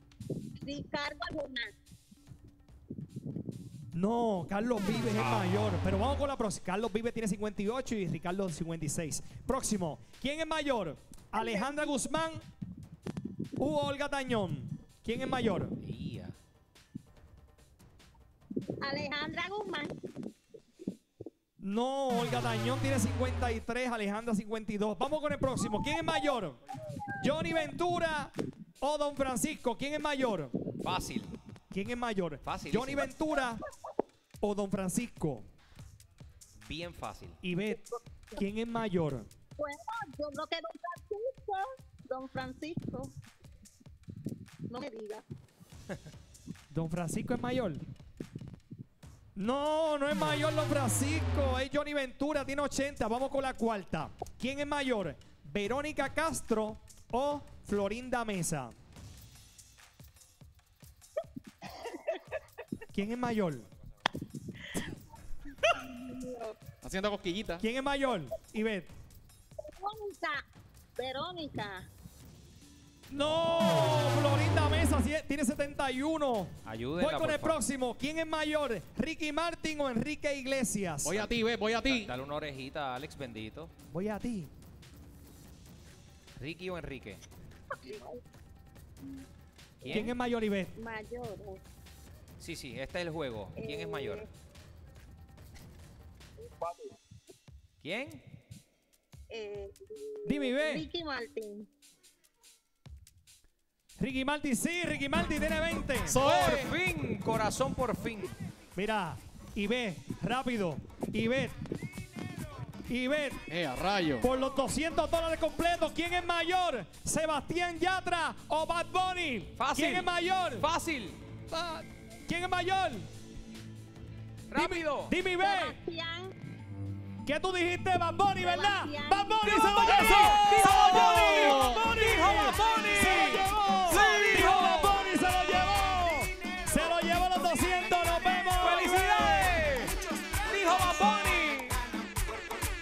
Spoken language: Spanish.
Ricardo Arjona. No, Carlos Vives es mayor. Pero vamos con la próxima. Carlos Vives tiene 58 y Ricardo 56. Próximo. ¿Quién es mayor? ¿Alejandra Guzmán u Olga Tañón? ¿Quién es mayor? Alejandra Guzmán. No, Olga Tañón tiene 53, Alejandra 52. Vamos con el próximo. ¿Quién es mayor? ¿Johnny Ventura o Don Francisco? ¿Quién es mayor? Fácil. ¿Quién es mayor? Facilísimo. ¿Johnny Ventura o Don Francisco? Bien fácil. Ivette, ¿quién es mayor? Bueno, yo creo que Don Francisco. Don Francisco. No me diga. ¿Don Francisco es mayor? No, no es mayor Don Francisco. Es Johnny Ventura, tiene 80. Vamos con la cuarta. ¿Quién es mayor? ¿Verónica Castro o Florinda Mesa? ¿Quién es mayor? Haciendo cosquillita. ¿Quién es mayor? Ivette. Verónica. Verónica. No, Florinda Mesa tiene 71. Ayúdenla, Voy con el próximo. ¿Quién es mayor? ¿Ricky Martin o Enrique Iglesias? Voy a ti, ve, voy a ti. Dale una orejita a Alex bendito. Voy a ti. Ricky o Enrique. ¿Quién es mayor, Ivette? Mayor. Sí, sí, este es el juego. ¿Quién es mayor? Eh, ¿Quién? Eh, Dime, Ivette. Ricky Martin. Ricky Martin, sí, Ricky Martin tiene 20. Por fin, corazón por fin. Mira, Ivette, rápido. Ivette. Ivette, Eh, a rayo. por los 200 dólares completos, ¿quién es mayor? ¿Sebastián Yatra o Bad Bunny? Fácil. ¿Quién es mayor? Fácil. ¿Quién es mayor? ¡Rápido! Dime, ve. ¿Qué tú dijiste, Bad Bunny, verdad? ¡Bad Bunny, Bad Bunny! Bunny! Bunny!